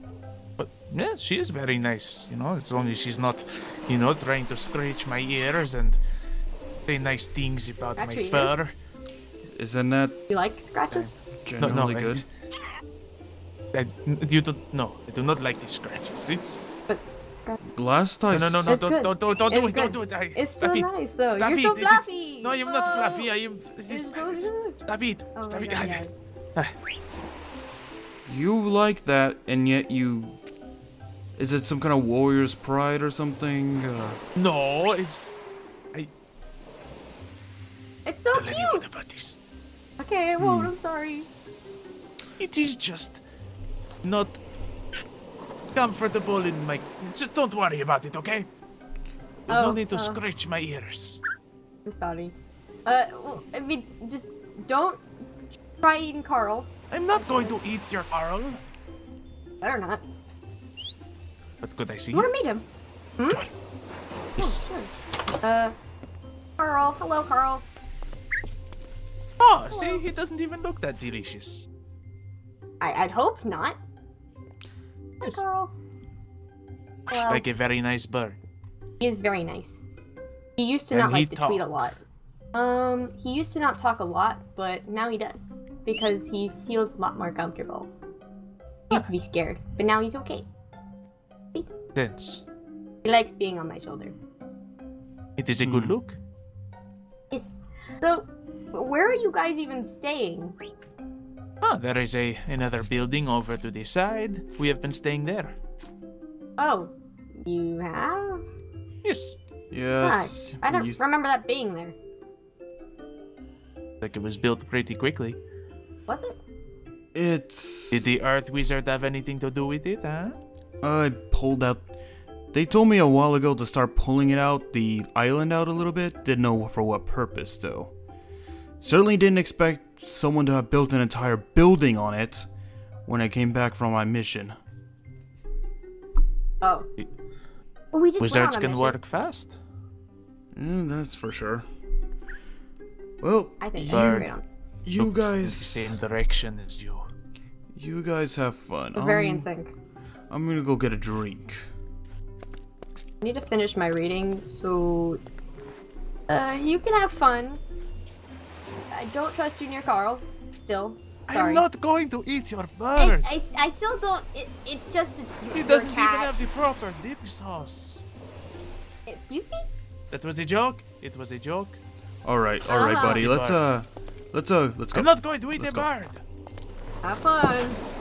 but yeah, she is very nice. You know, it's only she's not, you know, trying to scratch my ears and say nice things about Actually, my it is. fur. Isn't that You like scratches? No, no, good? I, you don't. No, I do not like these scratches. It's But Scrap. Last time. No, no, no, no, don't, don't, don't, don't do It's it, don't do good. it. I, It's so it. nice, though. Stop You're it. so it is- fluffy. no, I am not fluffy. I am. It It's is, so good. stop it. Oh stop it. god. You like that, and yet you. Is it some kind of warrior's pride or something? Uh, No, it's. I It's so tell anyone cute. about this. Okay, I won't. I'm sorry. It is just not comfortable in my. Just don't worry about it, okay? Oh, don't need to uh. scratch my ears. I'm sorry. Uh, well, I mean, just don't try eating Carl. I'm not going to eat your Carl. Better not. But could I see You want to meet him? Sure. Yes. Sure. Uh, Carl. Hello, Carl. See, he doesn't even look that delicious. I I'd hope not. Hi, Yes. Carl. Well, Like a very nice bird. he is very nice. He used to And not like to tweet a lot. Um, he used to not talk a lot, but now he does because he feels a lot more comfortable. He used to be scared, but now he's okay. Since He likes being on my shoulder. it is a good Hmm. look. Yes. So, where are you guys even staying? Ah, there is a another building over to the side. We have been staying there. Oh, you have? Yes. Yes. Ah, I don't you- remember that being there. Like it was built pretty quickly. Was it? It's. Did the Earth Wizard have anything to do with it, huh? I pulled out. They told me a while ago to start pulling it out, the island out a little bit. Didn't know for what purpose, though. Certainly didn't expect someone to have built an entire building on it when I came back from my mission. Oh. Well, we just went Wizards on a can work fast. Yeah, that's for sure. Well, I think Bird. that's right on. you Looks in the guys, same direction as you. you guys have fun. We're very in sync. I'm gonna go get a drink. I need to finish my reading, so uh, you can have fun. I don't trust you near Carl. s- Still, sorry. I'm not going to eat your I, bird. I, I still don't. It, it's just. A, He doesn't even have the proper dip sauce. Excuse me. That was a joke. It was a joke. All right, all right, Uh-huh. buddy. Let's uh, let's uh, let's go. I'm not going to eat Let's a go. bird. Have fun.